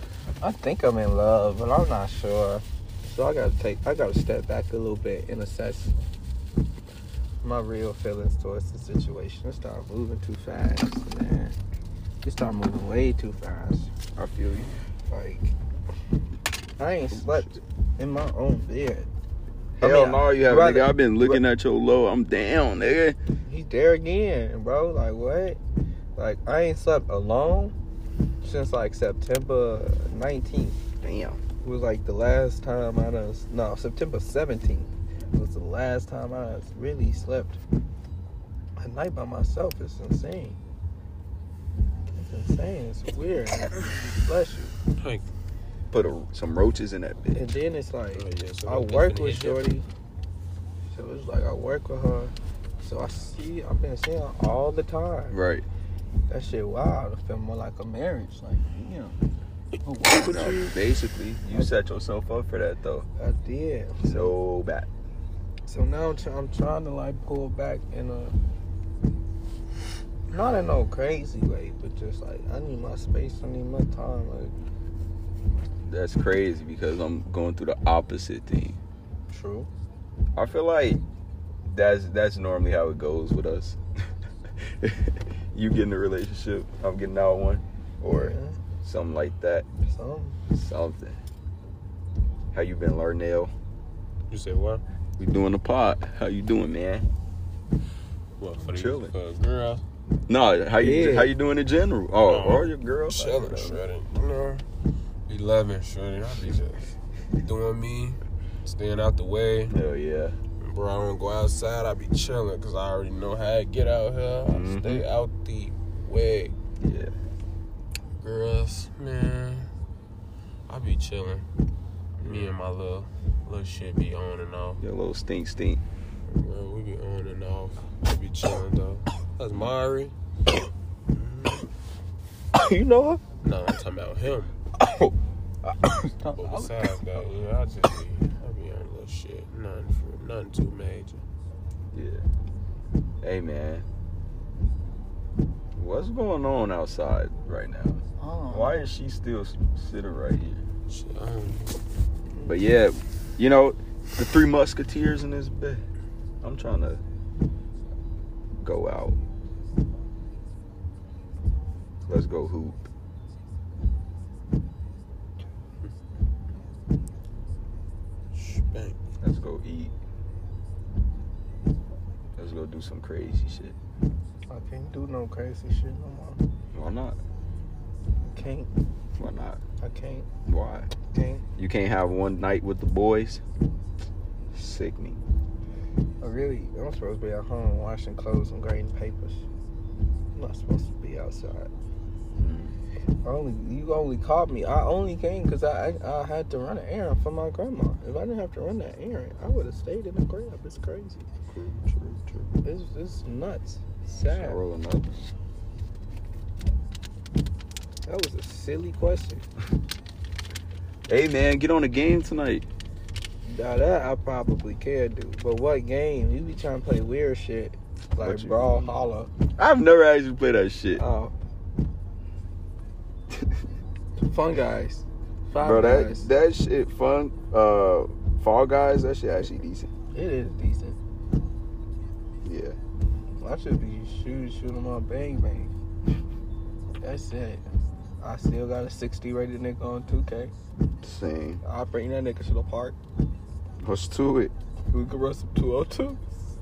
I think I'm in love, but I'm not sure. So I gotta take, I gotta step back a little bit and assess my real feelings towards the situation. It started moving too fast, man. It started moving way too fast. I feel you. Like, I ain't slept in my own bed. I Hell mean, no, you haven't. rather- nigga. I've been looking at your low. I'm down, nigga. He's there again, bro. Like what? Like I ain't slept alone since like September 19th. Damn. It was like the last time I done no September 17th was the last time I done really slept at night by myself. It's insane. It's insane. It's weird. Bless you. Like, Put a, some roaches in that bitch. And then it's like oh, yeah, so I I'm work definitely with hit you. Shorty. So it's like I work with her. So I see I've been seeing her all the time. Right. That shit wild. It feel more like a marriage. Like, you know. I work with No, you. basically, you set yourself up for that though. I did. So bad. So now I'm, try- I'm trying to like pull back in a not in no crazy way, but just like I need my space, I need my time. Like That's crazy because I'm going through the opposite thing. true. I feel like that's that's normally how it goes with us. you get in a relationship, I'm getting out one, or yeah, something like that. some Something. How you been, Larnell? You said what? We doing the pot. How you doing, man? What for the Chilling. for a girl? No, how you Yeah. Uh-huh. how you doing in general? Oh, Um, or your girl? Oh, Chilling, shredding. You know, be loving, shredding. I be just doing me, staying out the way. Hell yeah. Bro, I don't go outside. I be chilling because I already know how to get out here. I Mm-hmm. Mhm. Stay out the way, Yeah. girls. Man, I be chilling. Me and my little little shit be on and off. Your little stink stink. Bro, we be on and off. We be chilling though. That's Mari. you know her? No, I'm talking about him. But besides that, yeah, I just be, I be on a little shit. Nothing, for, nothing too major. Yeah. Hey man. What's going on outside right now? Uh-huh. Why is she still s- sitting right here? Shit, I don't But yeah, you know, the three musketeers in this bed. I'm trying to go out. Let's go hoop. spank. Let's go eat. Let's go do some crazy shit. I can't do no crazy shit no more. Why not? Can't. Why not? I can't. Why? Can't. You can't have one night with the boys? Sickening. I really. I'm supposed to be at home washing clothes and grading papers. I'm not supposed to be outside. Mm. I only you only called me. I only came because I, I I had to run an errand for my grandma. If I didn't have to run that errand, I would have stayed in the crib. It's crazy. True, true, true. It's it's nuts. Should I Sad. roll another? That was a silly question. Hey man, get on the game tonight. Now that I probably can do, but what game? You be trying to play weird shit like What you- brawl holler. I've never actually played that shit. Uh, Oh, fun guys. Five Bro, that guys. that shit fun. Uh, Fall Guys, that shit actually decent. it is decent. Yeah, I should be shoot shoot 'em up bang bang. That's it. I still got a 60 rated nigga on 2K. same. I bring that nigga to the park. What's to it? We could run some 202.